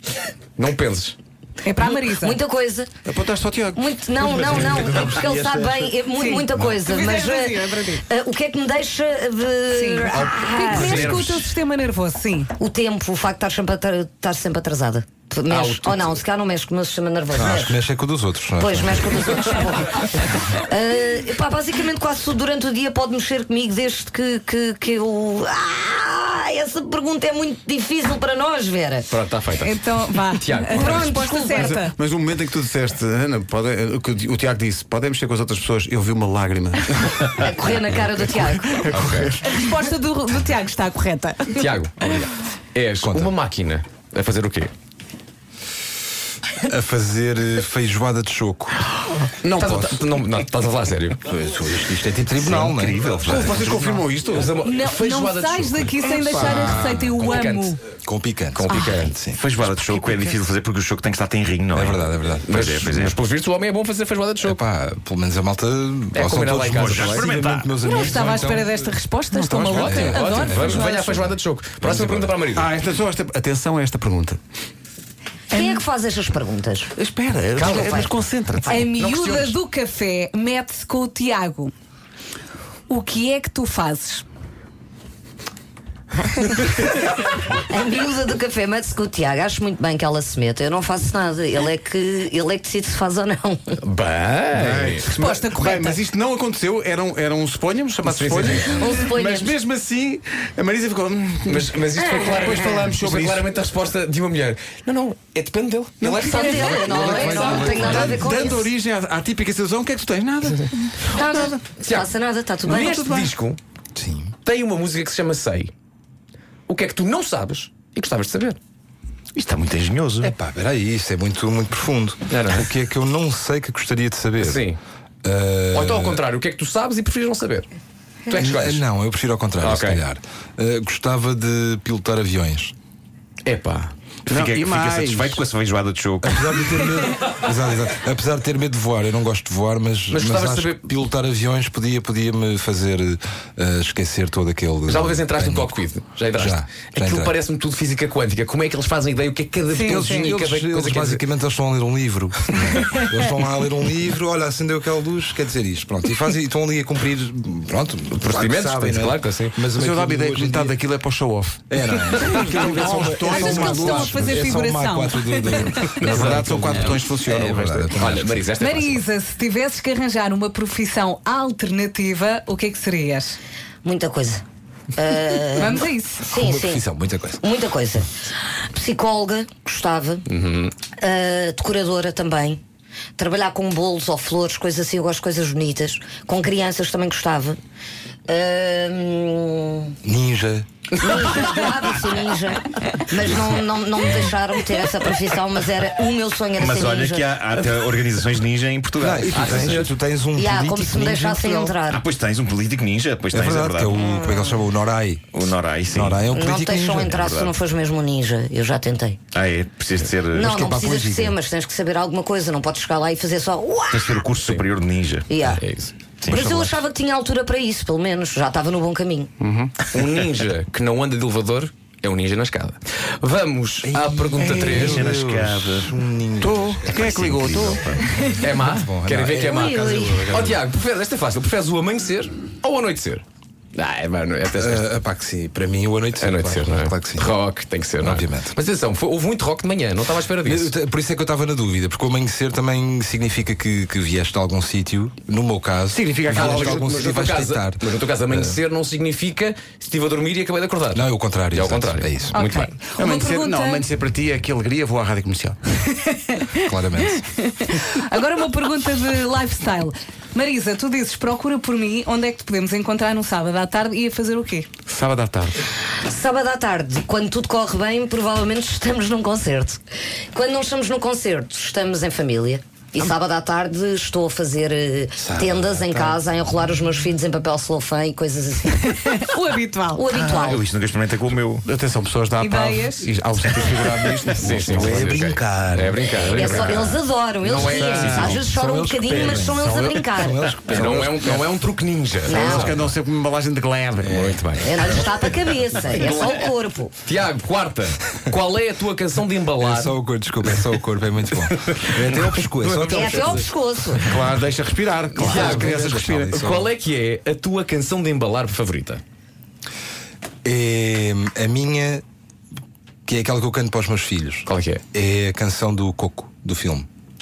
Não penses. É para a Marisa. Muita coisa. Apontaste ao Tiago. Muito, não, não, não, é porque ele sabe bem é mu- Sim. muita coisa. Tu fizeste Mas assim, é para ti. eh, eh, o que é que me deixa Sim. de. O que é Ah, que mexe com o nervos. teu sistema nervoso? Sim. o tempo, o facto de estar sempre, atra- estar sempre atrasada. Tu- Mexe, tu- ou não, se calhar não mexe com o meu sistema nervoso. Ah, Mexe. Acho que mexe é com o dos outros. não é? Pois, mexe com os outros. uh, pá, basicamente, quase tudo durante o dia pode mexer comigo, desde que, que, que eu. Ah, essa pergunta é muito difícil para nós, Vera. Pronto, tá está feita. Então, vá. Tiago, a resposta desculpa. certa. Mas no momento em que tu disseste, Ana, pode, eh, o que o Tiago disse, podem mexer com as outras pessoas, eu vi uma lágrima. A correr na cara do Tiago. É A resposta do, do Tiago está correta. Tiago, és Conta. uma máquina a fazer o quê? A fazer eh, feijoada de choco. Não posso. não, não, estás a falar a sério. Isto é tipo tribunal, não é? Incrível. Pô, Vocês confirmam isto? Mas é amor, Não, não sais daqui sem deixar a receita. Eu o amo. Com picante. Com picante, sim. Feijoada de choco é difícil de fazer porque o choco tem que estar tenrinho, não é? É verdade, é verdade. Mas, Pois é, pois é. mas pelos vistos o homem é bom fazer feijoada de choco. Epá, pelo menos a malta. É ou são combinar todos lá em casa, bons, já experimentar. meus Não amigos, estava ou à então- espera desta resposta. Estou estava à maluca. espera. Adoro. Ótimo, vamos, feijoada venha à de feijoada de choco. Próxima pergunta para a Marisa. Ah, esta, só esta, atenção a esta pergunta. Quem é que faz estas perguntas? Espera, eh, Calma, mas, pai. mas É concentra-te. A miúda do café mete-se com o Tiago. O que é que tu fazes? A miúda do café mete-se com o Tiago. Acho muito bem que ela se meta. Eu não faço nada. Ele é que, ele é que decide se faz ou não. Bem, Resposta correta. Bem, mas isto não aconteceu, eram, eram um suponhamos, chama-se Sim, sim, suponhamos. sim. Ou se põe Mas mesmo assim, a Marisa ficou. "Hum, mas, mas Ah. isto foi claro. Depois falámos isto sobre foi isso. claramente a resposta de uma mulher. Não, não, é depende dele. Ele é que sabe. Depende dele, não é? Não tem nada a ver com Dando isso. origem à, à típica situação, o que é que tu tens? Nada. Nada. Não passa nada, está tudo bem. Neste disco Sim. tem uma música que se chama Sei. O que é que tu não sabes e gostavas de saber? Isto está muito engenhoso. Epá, peraí, isto é muito, muito profundo. Não, não. O que é que eu não sei que gostaria de saber? Sim. Eh, Ou então ao contrário, o que é que tu sabes e preferes não saber? Tu é que escolhes. Não, eu prefiro ao contrário, Ok. se calhar. Eh, gostava de pilotar aviões. Epá. Não, fica e fica mais? satisfeito com essa feijoada de choco. Apesar de ter medo. Exato, exato. Apesar de ter medo de voar, eu não gosto de voar, mas, Mas gostava de acho saber- que pilotar aviões podia, podia me fazer eh, esquecer todo aquele. Já uma vez entraste no Tenho- cockpit? Já entraste? Já, já Aquilo entrei. parece-me tudo física quântica. Como é que eles fazem ideia? O que é que cada Sim, peso sim. e Eles, cada eles coisa quer dizer? basicamente eles estão a ler um livro. eles estão lá a ler um livro, olha, acendeu aquela luz, quer dizer isto. Pronto, e, fazem, e estão ali a cumprir pronto, claro que Procedimentos, sabem, sim, não é? claro que sim. Mas, Mas eu dava a ideia hoje que em metade dia- daquilo é para o show-off. É, não é? Achas que eles estão a fazer É só uma figuração? A4 do- do- Na verdade, são quatro botões que funcionam. É o resto é- verdade, eu também Olha, Marisa, esta é fácil. Marisa, se tivesses que arranjar uma profissão alternativa, o que é que serias? Muita coisa. Ah, Vamos a isso. sim, Uma sim. profissão, muita coisa. Muita coisa. Psicóloga, gostava. Uhum. Ah, decoradora também. Trabalhar com bolos ou flores, coisas assim, eu gosto de coisas bonitas. Com crianças também gostava. Ahm, Ninja. ninja, gostava de ser ninja. Mas não, não, não me deixaram ter essa profissão, mas era o meu sonho era Mas ser olha É ninja. que há, há até organizações ninja em Portugal. Não, e tu, Ah, sim. tens, tu tens um. E há político como se ninja me em deixassem Portugal. Ah, entrar. pois tens um político ninja, pois É tens, verdade, que é o. Como é que ele se chama? O Norai. o... Norai, sim. Norai é um Não te político deixam ninja. entrar se verdade. não fores mesmo um ninja. Eu já tentei. Ah, é? Precisas de ser. Não, que é não para a precisas de política. ser, mas tens que saber alguma coisa. Não podes chegar lá e fazer só. "Uau!" Tens de ter o curso superior de ninja. Yeah. É isso. Sim, Mas eu favor. achava que tinha altura para isso, pelo menos. Já estava no bom caminho. Hum. Um ninja que não anda de elevador é um ninja na escada. Vamos à pergunta 3. Ninja na escada. Estou. Quem é que ligou? Estou. É má? bom, Querem não, ver que é é- má? Ui, ui. Ó Tiago, preferes- esta é fácil. Preferes o amanhecer ou o anoitecer? Ah, é, mano, é até Ah, pá, que sim, para mim o anoitecer. Anoitecer, claro, não é? Claro que sim. Rock, tem que ser, não é? Obviamente. Mas atenção, foi- houve muito rock de manhã, não estava à espera disso. Por isso é que eu estava na dúvida, porque o amanhecer também significa que, que vieste de algum sítio, no meu caso. Significa que há vieste de alguém- algum Mas sítio no, e teu vais caso, deitar. É. mas no teu caso, amanhecer não significa estive a dormir e acabei de acordar. Não, é o contrário. É o exato. contrário. É isso, Ok. Muito bem. Uma Amanhecer, pergunta. não, amanhecer para ti é que alegria, vou à rádio comercial. claramente. Agora uma pergunta de lifestyle. Marisa, tu dizes procura por mim, onde é que te podemos encontrar no sábado à tarde e a fazer o quê? Sábado à tarde. Sábado à tarde, quando tudo corre bem, provavelmente estamos num concerto. Quando não estamos num concerto, estamos em família. Ah. E sábado à tarde estou a fazer eh, tendas em casa, a enrolar os meus filhos em papel celofã e coisas assim. o habitual. O habitual. Ah, eu isto nunca experimentei com o meu. Atenção, pessoas da APAV. Ideias? E Há um sentido figurado Sim, nisto. sim, sim, É sim, ok. brincar. É brincar. É É brincar. só- eles adoram, eles Não é- riem. sim, sim. Às vezes choram um bocadinho, mas são eles a brincar. É, não, é um, não é um truque ninja. Eles que andam sempre com uma embalagem de Glebe. Muito bem. É, não lhes tapa a cabeça, é só o corpo. Tiago, quarta, qual é a tua canção de embalar? É só o corpo, desculpa, é só o corpo, é muito bom. É até ao pescoço. é só até ao É até ao pescoço. pescoço. Claro, deixa respirar. Claro, Tiago, as crianças respiram. Deixa-me só- Qual é que é a tua canção de embalar favorita? É a minha, que é aquela que eu canto para os meus filhos. Qual é que é? É a canção do Coco, do filme.